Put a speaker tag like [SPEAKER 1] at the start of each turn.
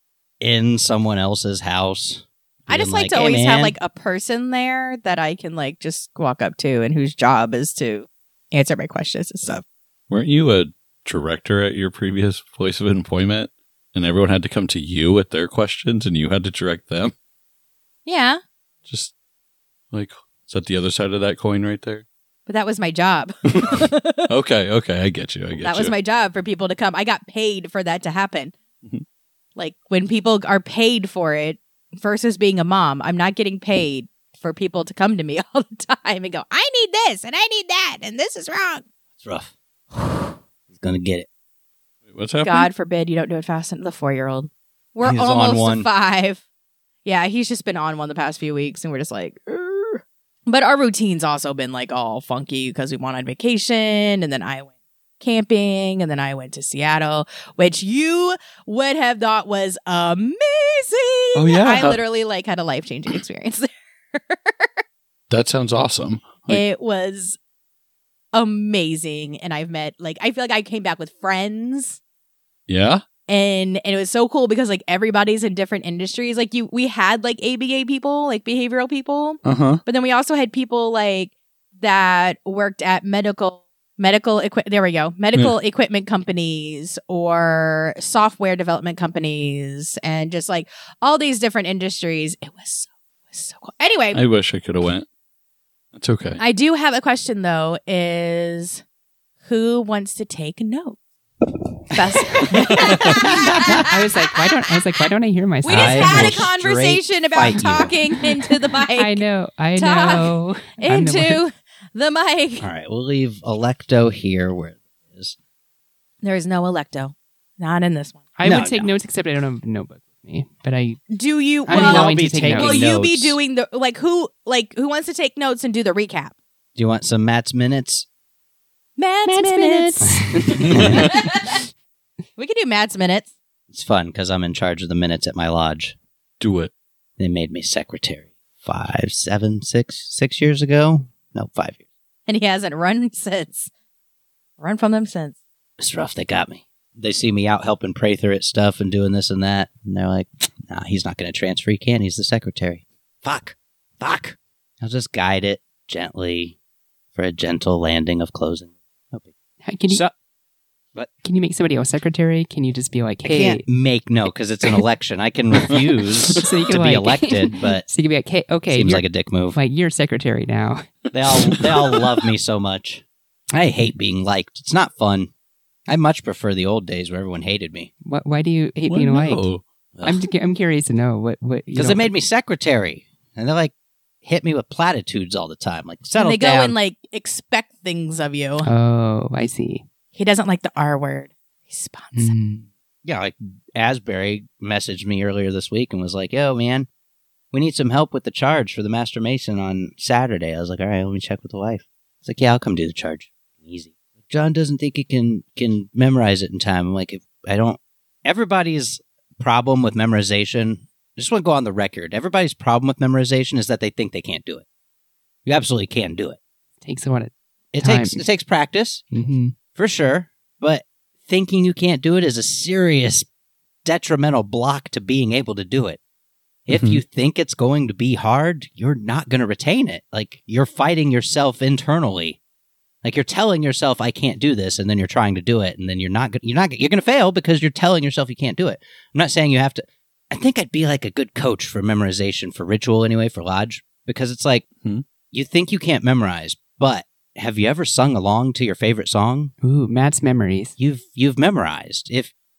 [SPEAKER 1] in someone else's house.
[SPEAKER 2] I just
[SPEAKER 1] being
[SPEAKER 2] like, to
[SPEAKER 1] "Hey,
[SPEAKER 2] always have
[SPEAKER 1] man."
[SPEAKER 2] like a person there that I can like just walk up to and whose job is to answer my questions and stuff.
[SPEAKER 3] Weren't you a director at your previous place of employment? And everyone had to come to you with their questions and you had to direct them?
[SPEAKER 2] Yeah,
[SPEAKER 3] Just like, is that the other side of that coin right there?
[SPEAKER 2] but that was my job.
[SPEAKER 3] Okay, okay. I get you. I get
[SPEAKER 2] that
[SPEAKER 3] you.
[SPEAKER 2] was my job for people to come. I got paid for that to happen.
[SPEAKER 3] Mhm.
[SPEAKER 2] Like when people are paid for it versus being a mom, I'm not getting paid for people to come to me all the time and go, I need this and I need that and this is wrong.
[SPEAKER 1] It's rough. He's gonna get it.
[SPEAKER 3] Wait, What's happening?
[SPEAKER 2] God forbid you don't do it fast enough. The four year old. We're
[SPEAKER 1] He's on
[SPEAKER 2] almost
[SPEAKER 1] one.
[SPEAKER 2] to five. Yeah, he's just been on one the past few weeks, and we're just like, "Err." but our routine's also been like all funky because we went on vacation, and then I went camping, and then I went to Seattle, which you would have thought was amazing.
[SPEAKER 3] Oh, yeah.
[SPEAKER 2] I literally like had a life changing experience.
[SPEAKER 3] That sounds awesome. Like-
[SPEAKER 2] it was amazing, and I've met like I feel like I came back with friends.
[SPEAKER 3] Yeah?
[SPEAKER 2] and and it was so cool because like everybody's in different industries like you we had like aba people like behavioral people
[SPEAKER 3] Uh huh.
[SPEAKER 2] but then we also had people like that worked at medical medical equi- there we go medical equipment companies or software development companies and just like all these different industries it was so, it was so cool anyway
[SPEAKER 3] I wish I could have went. It's okay.
[SPEAKER 2] I do have a question though. Is who wants to take notes? That's-
[SPEAKER 4] I was like, why don't I was like, why don't I hear myself?
[SPEAKER 2] We just
[SPEAKER 1] I
[SPEAKER 2] had
[SPEAKER 1] will
[SPEAKER 2] a
[SPEAKER 1] straight
[SPEAKER 2] conversation
[SPEAKER 1] fight
[SPEAKER 2] about
[SPEAKER 1] you.
[SPEAKER 2] talking into the mic,
[SPEAKER 4] I know, I
[SPEAKER 2] Talk
[SPEAKER 4] know. I'm the one-
[SPEAKER 2] into the mic.
[SPEAKER 1] All right, we'll leave Electo here where it is.
[SPEAKER 2] There is no electo, not in this one.
[SPEAKER 4] I
[SPEAKER 1] No,
[SPEAKER 4] would take
[SPEAKER 1] no.
[SPEAKER 4] notes, except I don't have a notebook with me. But I,
[SPEAKER 2] Do you?
[SPEAKER 4] I'm
[SPEAKER 1] I'll
[SPEAKER 2] Well,
[SPEAKER 4] going
[SPEAKER 1] be
[SPEAKER 4] to take
[SPEAKER 1] taking
[SPEAKER 4] notes.
[SPEAKER 2] will you be
[SPEAKER 1] notes.
[SPEAKER 2] doing the like who like who wants to take notes and do the recap?
[SPEAKER 1] Do you want some Matt's minutes?
[SPEAKER 2] Matt's,
[SPEAKER 4] Matt's
[SPEAKER 2] minutes.
[SPEAKER 1] it's
[SPEAKER 2] we could do Matt's minutes.
[SPEAKER 1] fun because I'm in charge of the minutes at my lodge.
[SPEAKER 3] Do it.
[SPEAKER 1] They made me secretary five, seven, six, six years ago. No, five years.
[SPEAKER 2] And he hasn't run since. Run from them since.
[SPEAKER 1] It's rough. They got me. They see me out helping Prather at stuff and doing this and that, and they're like, "Nah, he's not going to transfer. He can't. He's the secretary." Fuck. Fuck. I'll just guide it gently for a gentle landing of closing.
[SPEAKER 4] can you,
[SPEAKER 1] So-
[SPEAKER 4] but
[SPEAKER 1] What?
[SPEAKER 4] can you make somebody else secretary? Can you just be like,
[SPEAKER 1] I
[SPEAKER 4] hey,
[SPEAKER 1] can't make no because it's an election. I can refuse
[SPEAKER 4] so you
[SPEAKER 1] to be elected, but
[SPEAKER 4] so you can be like, hey, okay,
[SPEAKER 1] seems
[SPEAKER 4] you're-
[SPEAKER 1] like a dick move.
[SPEAKER 4] like you're secretary now.
[SPEAKER 1] They all they all love me so much. I hate being liked. It's not fun. I much prefer the old days where everyone hated me
[SPEAKER 4] What, why do you hate
[SPEAKER 3] Well,
[SPEAKER 4] being liked?
[SPEAKER 3] no.
[SPEAKER 4] I'm I'm curious to know what what you
[SPEAKER 1] because
[SPEAKER 4] know,
[SPEAKER 1] they made me secretary, and they like hit me with platitudes all the time. Like settle
[SPEAKER 2] and they
[SPEAKER 1] down.
[SPEAKER 2] go and like expect things of you.
[SPEAKER 4] Oh, I see.
[SPEAKER 2] He doesn't like the R word. He's sponsored.
[SPEAKER 1] Hmm.
[SPEAKER 4] Mm.
[SPEAKER 1] yeah, like Asbury messaged me earlier this week and was like, "Yo, man, we need some help with the charge for the Master Mason on Saturday." I was like, "All right, let me check with the wife." It's like, "Yeah, I'll come do the charge." Easy. John doesn't think he can can memorize it in time. I'm like, if I don't. Everybody's problem with memorization. I just want to go on the record. Everybody's problem with memorization is that they think they can't do it. You absolutely can do it.
[SPEAKER 4] Takes a lot. Of,
[SPEAKER 1] It
[SPEAKER 4] Time.
[SPEAKER 1] takes it takes practice
[SPEAKER 4] hmm
[SPEAKER 1] for sure. But thinking you can't do it is a serious detrimental block to being able to do it. If
[SPEAKER 3] Mhm.
[SPEAKER 1] you think it's going to be hard, you're not going to retain it. Like you're fighting yourself internally. Like you're telling yourself I can't do this and then you're trying to do it and then you're not go- you're not you're going to fail because you're telling yourself you can't do it. I'm not saying you have to I think I'd be like a good coach for memorization for ritual anyway for lodge because it's like
[SPEAKER 3] Hmm.
[SPEAKER 1] you think you can't memorize, but have you ever sung along to your favorite song?
[SPEAKER 4] Ooh, Matt's memories.
[SPEAKER 1] you've you've memorized. If